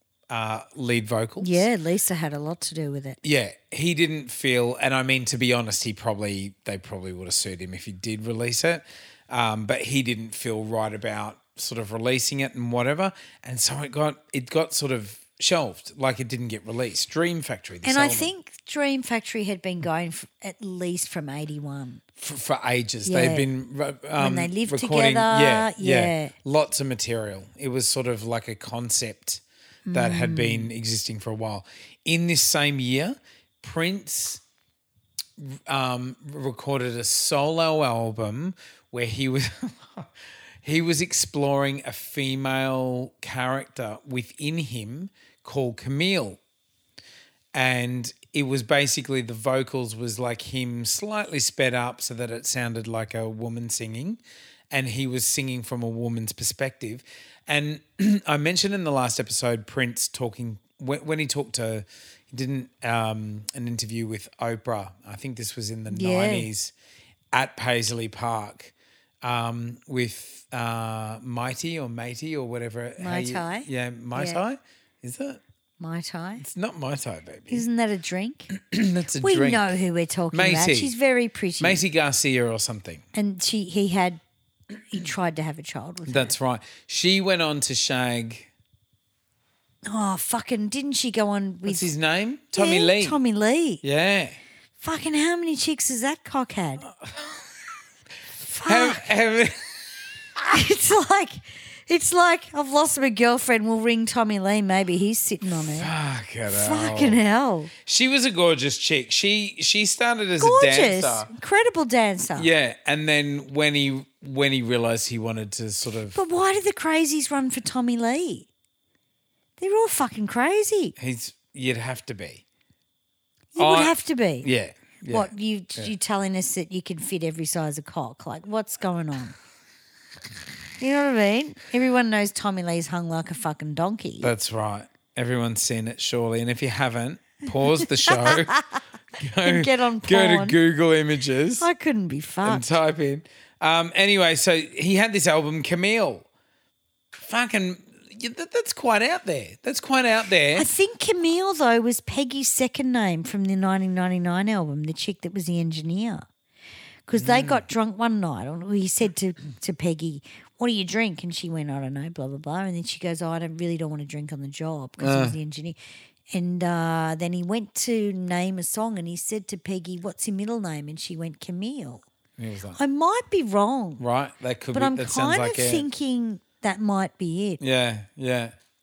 uh, lead vocals. Yeah, Lisa had a lot to do with it. Yeah, he didn't feel, and I mean to be honest, he probably they probably would have sued him if he did release it, um, but he didn't feel right about sort of releasing it and whatever, and so it got it got sort of shelved, like it didn't get released. Dream Factory, this And I album, think Dream Factory had been going f at least from 81. for, for ages Yeah. they've been ru- um, they lived recording, together, Yeah, yeah, yeah. lots of material. It was sort of like a concept that Mm. had been existing for a while. In this same year, Prince um, recorded a solo album where he was he was exploring a female character within him called Camille, and it was basically the vocals was like him slightly sped up so that it sounded like a woman singing, and he was singing from a woman's perspective. And I mentioned in the last episode Prince talking when, when he talked to he didn't um, an interview with Oprah. I think this was in the Yeah. nineties at Paisley Park um, with uh, Mighty or Matey or whatever. how you- Tai. yeah, Mai Yeah. Tai. Is it? Mai Tai. It's not Mai Tai, baby. Isn't that a drink? That's a We drink. know who we're talking about. Macy. She's very pretty. Macy Garcia or something. And she he had he tried to have a child with her. That's right. She went on to shag. Oh fucking didn't she go on with What's his name? Tommy Yeah, Lee. Tommy Lee. Yeah. Fucking how many chicks has that cock had? How- Fuck. how- it's like it's like I've lost my girlfriend, we'll ring Tommy Lee, maybe he's sitting on it. Fuck it out. Fucking hell. She was a gorgeous chick. She she started as a Gorgeous. dancer. Incredible dancer. Yeah, and then when he when he realized he wanted to sort of But why did the crazies run for Tommy Lee? They're all fucking crazy. he's you'd have to be. You I- would have to be. Yeah. yeah. What you you telling us that you can fit every size of cock? Like what's going on? you know what I mean? Everyone knows Tommy Lee's hung like a fucking donkey. That's right. Everyone's seen it surely, and if you haven't, pause the show. go, Get on go to porn. Google Images. I couldn't be and fucked. type in. Um, anyway, so he had this album, Camille. Fucking, yeah, that, that's quite out there. That's quite out there. I think Camille though was Peggy's second name from the 1999 album, the chick that was the engineer. Because they Mm. got drunk one night, and he said to, to Peggy, "What do you drink?" And she went, "I don't know, blah blah blah." And then she goes, oh, "I don't really don't want to drink on the job because I was the engineer." And uh, then he went to name a song, and he said to Peggy, "What's your middle name?" And she went, "Camille." He was like, I might be wrong, right, that could but be. I'm that sounds kind like of it. thinking that might be it. Yeah, yeah.